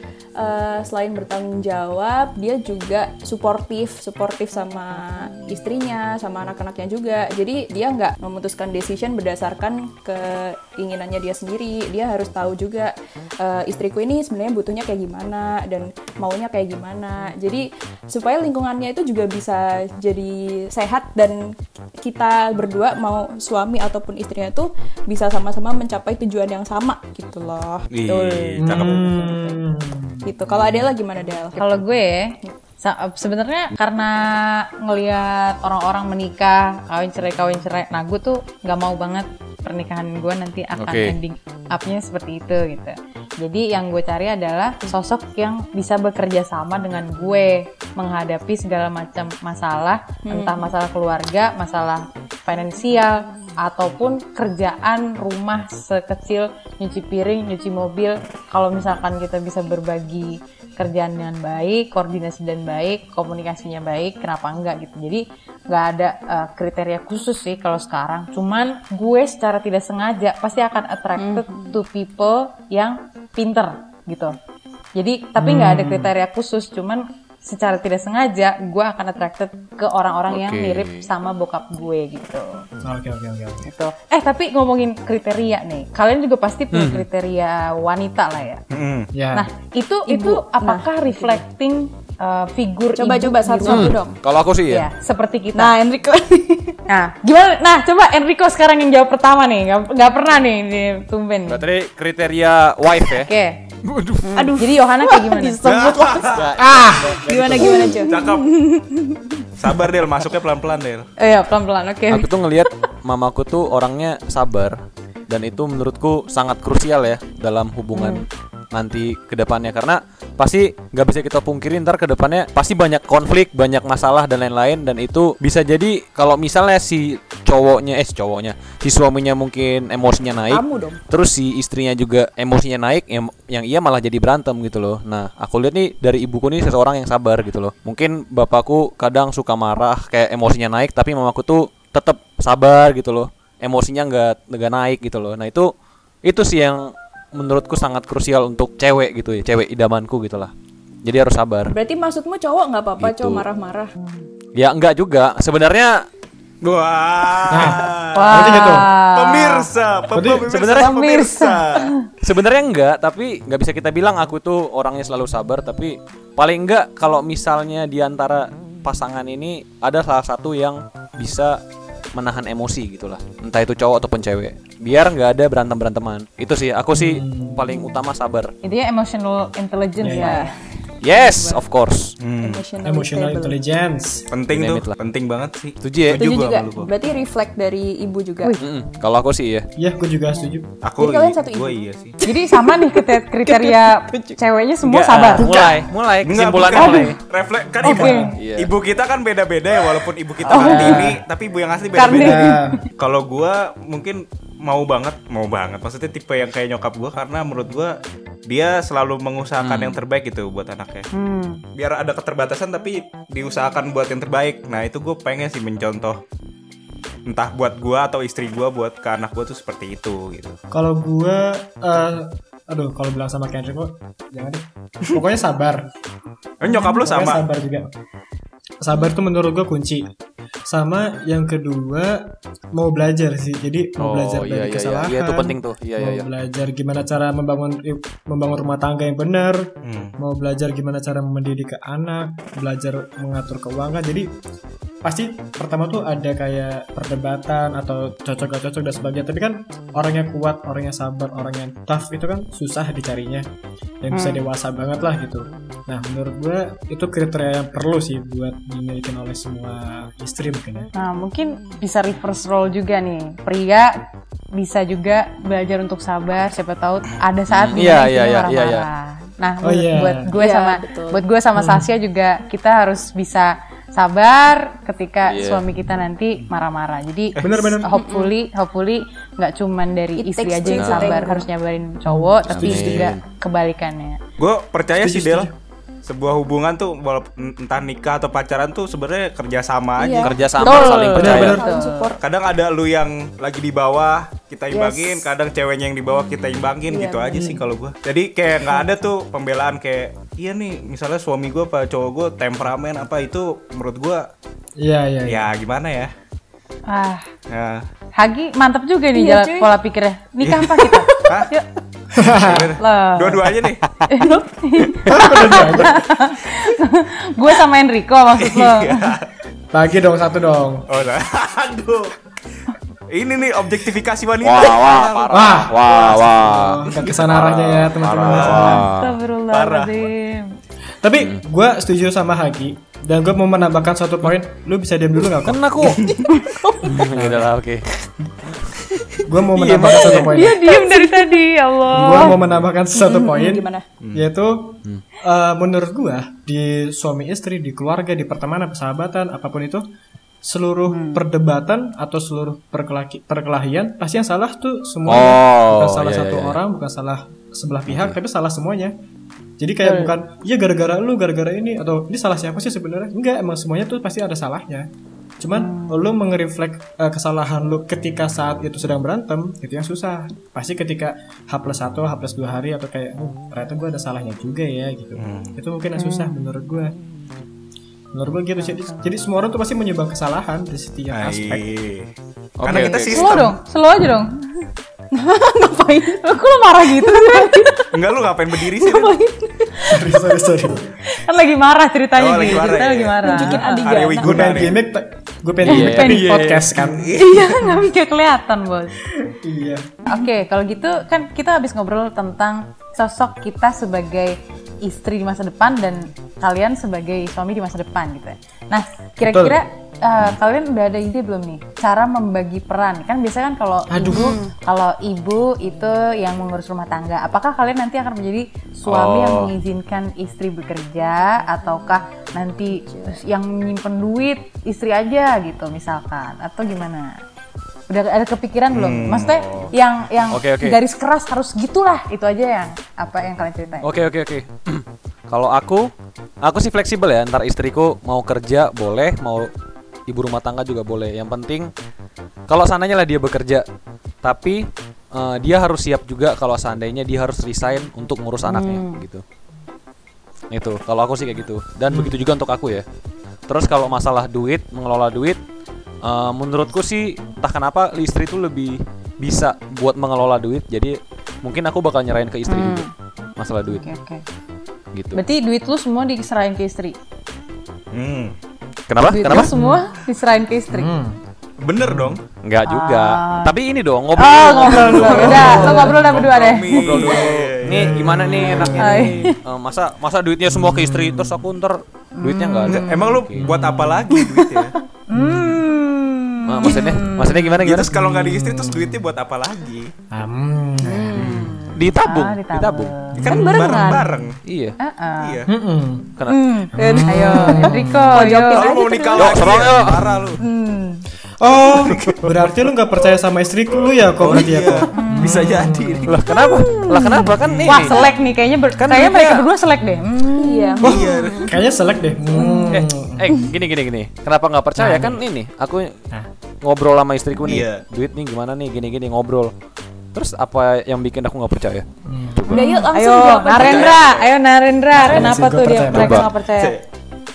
eh, selain bertanggung jawab dia juga suportif suportif sama istrinya sama anak-anaknya juga jadi dia nggak memutuskan decision berdasarkan keinginannya dia sendiri dia harus tahu juga eh, istriku ini sebenarnya butuhnya kayak gimana dan maunya kayak gimana jadi supaya lingkungannya itu juga bisa jadi sehat dan kita berdua mau suami ataupun istrinya tuh bisa sama-sama mencapai tujuan yang sama gitu loh Betul. Ih, cakep. gitu kalau Adela gimana Del? Hmm. Kalau gue ya, sa- sebenarnya karena ngelihat orang-orang menikah kawin cerai kawin cerai, nah gue tuh nggak mau banget pernikahan gue nanti akan Oke. ending upnya seperti itu gitu. Jadi yang gue cari adalah sosok yang bisa bekerja sama dengan gue menghadapi segala macam masalah, entah masalah keluarga, masalah finansial ataupun kerjaan rumah sekecil nyuci piring, nyuci mobil. Kalau misalkan kita bisa berbagi kerjaan dengan baik, koordinasi dan baik, komunikasinya baik, kenapa enggak gitu. Jadi nggak ada eh, kriteria khusus sih kalau sekarang. Cuman gue secara tidak sengaja pasti akan attracted to people yang pinter gitu. Jadi tapi nggak ada kriteria khusus, cuman secara tidak sengaja gue akan attracted ke orang-orang yang Oke. mirip sama bokap gue gitu. oke oke oke oke. Gitu. Eh tapi ngomongin kriteria nih, kalian juga pasti punya kriteria wanita lah ya. Mm. Ya. Nah, itu itu apakah reflecting uh, figur Coba ibu coba di satu-satu rumah? dong. Kalau aku sih Iya, ya. seperti kita. Nah, Nah Enrico. gimana? Nah, coba Enrico sekarang yang jawab pertama nih. Gak, nggak pernah nih di tumben. Oke. Berarti kriteria wife ya? Aduh. Hmm. Jadi Yohana kayak gimana? Disebut lah. Ah, Gimana gimana cuy? Cakep. Sabar Del, masuknya pelan-pelan Del. Eh, ya, pelan-pelan. Oke. Aku tuh ngelihat mamaku tuh orangnya sabar dan itu menurutku sangat krusial ya dalam hubungan Hmm. nanti ke depannya karena pasti nggak bisa kita pungkiri ntar ke depannya pasti banyak konflik, banyak masalah dan lain-lain dan itu bisa jadi kalau misalnya si cowoknya eh si cowoknya si suaminya mungkin emosinya naik Kamu dong. terus si istrinya juga emosinya naik yang, yang ia malah jadi berantem gitu loh nah aku lihat nih dari ibuku nih seseorang yang sabar gitu loh mungkin bapakku kadang suka marah kayak emosinya naik tapi mamaku tuh tetap sabar gitu loh emosinya nggak nggak naik gitu loh nah itu itu sih yang menurutku sangat krusial untuk cewek gitu ya cewek idamanku gitu lah jadi harus sabar Berarti maksudmu cowok nggak apa-apa Gitu. cowok marah-marah. ya enggak juga sebenarnya Wah. berarti gitu. Pemirsa, pe- pemirsa, Berarti Nah. sebenarnya- pemirsa. Sebenarnya enggak, tapi nggak bisa kita bilang aku tuh orangnya selalu sabar, tapi paling enggak kalau misalnya di antara pasangan ini ada salah satu yang bisa menahan emosi gitulah. Entah itu cowok ataupun cewek. Biar nggak ada berantem-beranteman. Itu sih aku sih paling utama sabar. Intinya emotional intelligence lah ya. Yes, of course. Emotional, emotional stable. intelligence. Penting Name tuh, it lah. penting banget sih. Setuju ya? Setuju Juga juga. sama lu, Bob. Berarti reflect dari ibu juga. Mm-mm, Kalau aku sih ya. Ya, gue juga setuju. Aku Jadi kalian i- satu gua ibu. iya sih. Jadi sama nih krite- kriteria ceweknya semua Nggak, sabar. ah, Mulai, mulai kesimpulannya bukan. mulai. Reflek kan ibu, Oke. ya? Iya. ibu kita kan beda-beda ya walaupun ibu kita kartini, tapi ibu yang asli Kartini. beda-beda. Nah, Kalau gua mungkin mau banget, mau banget. Maksudnya tipe yang kayak nyokap gua karena menurut gua dia selalu mengusahakan yang terbaik gitu buat anaknya. Biar ada keterbatasan tapi diusahakan buat yang terbaik. Nah, itu gue pengen sih mencontoh entah buat gua atau istri gua buat ke anak gua tuh seperti itu gitu. kalau gue eh, aduh kalau bilang sama Kendrick kok jangan deh. Pokoknya sabar. Kan Eh, nyokap lu Pokoknya sama. sabar juga. Sabar tuh menurut gue kunci. Sama yang kedua mau belajar sih. Jadi mau Oh, belajar iya, dari iya, iya. kesalahan. Iya, itu penting tuh. Iya, mau iya, iya. belajar gimana cara membangun membangun rumah tangga yang benar. Hmm. Mau belajar gimana cara mendidik ke anak, belajar mengatur keuangan. Jadi pasti pertama tuh ada kayak perdebatan atau cocok gak cocok dan sebagainya tapi kan orang yang kuat orang yang sabar orang yang tough itu kan susah dicarinya yang Hmm. bisa dewasa banget lah gitu nah menurut gue itu kriteria yang perlu sih buat dimiliki oleh semua istri mungkin ya Nah, mungkin bisa reverse role juga nih. Pria bisa juga belajar untuk sabar, siapa tahu ada Hmm. saat Iya, dimana iya, kita iya, marah-marah. iya, Nah, Oh, buat- iya. Hmm. buat gue Iya, sama betul. buat gue sama Sasya juga kita harus bisa sabar ketika Iya. suami kita nanti marah-marah. Jadi Bener-bener. hopefully hopefully nggak cuman dari It istri takes aja yang two to sabar tango. Iya. harus nyabarin cowok, tapi Amin. juga kebalikannya. Gue percaya sih Setuju, Del. Sebuah hubungan tuh walaupun entah nikah atau pacaran tuh sebenarnya kerjasama aja. Iya. Kerja sama Betul. saling percaya. Benar-benar. gitu. Saling support. Kadang ada lu yang lagi di bawah kita Yes. imbangin, kadang ceweknya yang di bawah kita imbangin Iya, gitu aja sih Hmm. kalau gue. Jadi kayak nggak ada tuh pembelaan kayak iya nih misalnya suami gue apa cowok gue temperamen apa itu menurut gue iya iya iya ya gimana ya. Ah, Nah, Hagi mantep juga nih Iya, jalan cuy. pola pikirnya. Nikah apa kita? Hah? Ya. Yuk. Lah. Eh, dua-duanya nih. gue sama Enrico maksud lo. Iya. bagi dong satu dong Oh, nah. aduh. Ini nih objektifikasi wanita. Wah, wah, parah. Wah. Wah, wah. nggak kesana arahnya ya teman-teman Wah. Astagfirullahaladzim. Hmm. tapi gue setuju sama Hagi dan gue mau menambahkan satu poin lu bisa diam dulu nggak kok Kan aku. Ya udah lah, oke. gue mau menambahkan satu poin Dia Iya, diem dari tadi, ya Allah. gue mau menambahkan satu poin gimana? Hmm. yaitu eh, menurut gue di suami istri di keluarga di pertemanan persahabatan apapun itu seluruh perdebatan atau seluruh perkelaki- perkelahian pasti yang salah tuh semua Oh, bukan salah iya, satu iya, Hmm. iya. orang bukan salah sebelah pihak tapi salah semuanya jadi kayak bukan iya gara-gara lu gara-gara ini atau ini salah siapa sih sebenarnya enggak emang semuanya tuh pasti ada salahnya cuman lu mengereflek eh, kesalahan lu ketika saat itu sedang berantem itu yang susah pasti ketika H plus satu H plus dua hari atau kayak "Oh, ternyata gue ada salahnya juga ya gitu itu mungkin yang susah menurut gue menurut gue gitu jadi, jadi semua orang tuh pasti menyumbang kesalahan di setiap Nah, aspek iya. Oke, Karena kita oke. Slow sistem. dong, slow aja dong. Ngapain? Lo kok lo marah gitu sih? Enggak lu ngapain berdiri sih? Oh, iya. sorry sorry sorry kan lagi marah ceritanya Oh, lagi gitu. marah, Ceritanya ya. lagi Ah, marah. Tunjukin adik. Arya gue Wiguna pengen nih. gimmick gue pengen gimmick tapi Iya. podcast kan Iya, nggak mikir kelihatan bos. iya Oke, kalau gitu kan kita habis ngobrol tentang sosok kita sebagai istri di masa depan dan kalian sebagai suami di masa depan gitu ya. Nah, kira-kira eh, kalian udah ada ide belum nih cara membagi peran? Kan biasanya kan kalau ibu kalau ibu itu yang mengurus rumah tangga. Apakah kalian nanti akan menjadi suami yang Oh. mengizinkan istri bekerja ataukah nanti yang menyimpen duit istri aja gitu misalkan atau gimana? Udah ada kepikiran belum? Maksudnya yang yang Hmm. Oke, oke. garis keras harus gitulah itu aja yang apa yang kalian ceritain. Oke oke oke. Kalau aku, aku sih fleksibel ya. Ntar istriku mau kerja boleh, mau ibu rumah tangga juga boleh. Yang penting kalau seandainya lah dia bekerja, tapi eh, dia harus siap juga kalau seandainya dia harus resign untuk ngurus anaknya Hmm. gitu. Itu kalau aku sih kayak gitu. Dan begitu juga untuk aku ya. Terus kalau masalah duit, mengelola duit, eh, menurutku sih entah kenapa istri itu lebih bisa buat mengelola duit. Jadi mungkin aku bakal nyerahin ke istri juga masalah duit Oke, Hmm. oke. gitu. Berarti duit lu semua diserahin ke istri. Hmm. Kenapa? Duit Kenapa? Hmm. lu semua diserahin ke istri. Bener dong. Enggak juga. Tapi ini dong ngobrol. dulu, Oh, Ah. ngobrol dulu. Udah, lo ngobrol udah berdua deh. Ngobrol dulu. Iya, Nih gimana nih enaknya Hai. nih? Eh, masa masa duitnya semua ke istri terus aku ntar duitnya nggak ada. Emang lu buat apa lagi duitnya? Hmm. Eh, maksudnya maksudnya gimana Ya, Iya, gimana? terus kalau nggak di istri terus duitnya buat apa lagi? Am. Ditabung, Ah, ditabung. Ah, ditabung. Kan bareng-bareng. Iya. Heeh. Iya. Mm-mm. Kena. Ayo, Enrico, ayo. Kalau lu mau nikah Yuk, lagi, serang, ya, yuk. parah lu. Hmm. Oh, berarti lu nggak percaya sama istriku lu ya kok berarti ya Iya. kok. Bisa jadi. Lah kenapa? Lah kenapa kan ini? Wah, selek nih kayaknya. Ber- kayaknya duitnya- mereka berdua selek deh. Hmm. Iya. Kayaknya selek deh. Hmm. Eh, eh, gini gini gini. Kenapa nggak percaya kan ini? Aku Nah. ngobrol sama istriku nih. Iya. Duit nih gimana nih? Gini gini ngobrol. Terus apa yang bikin aku nggak percaya? Udah yuk langsung Ayo jawab aja. Narendra, ayo Narendra, kenapa gua tuh dia percaya. mereka Coba. nggak percaya?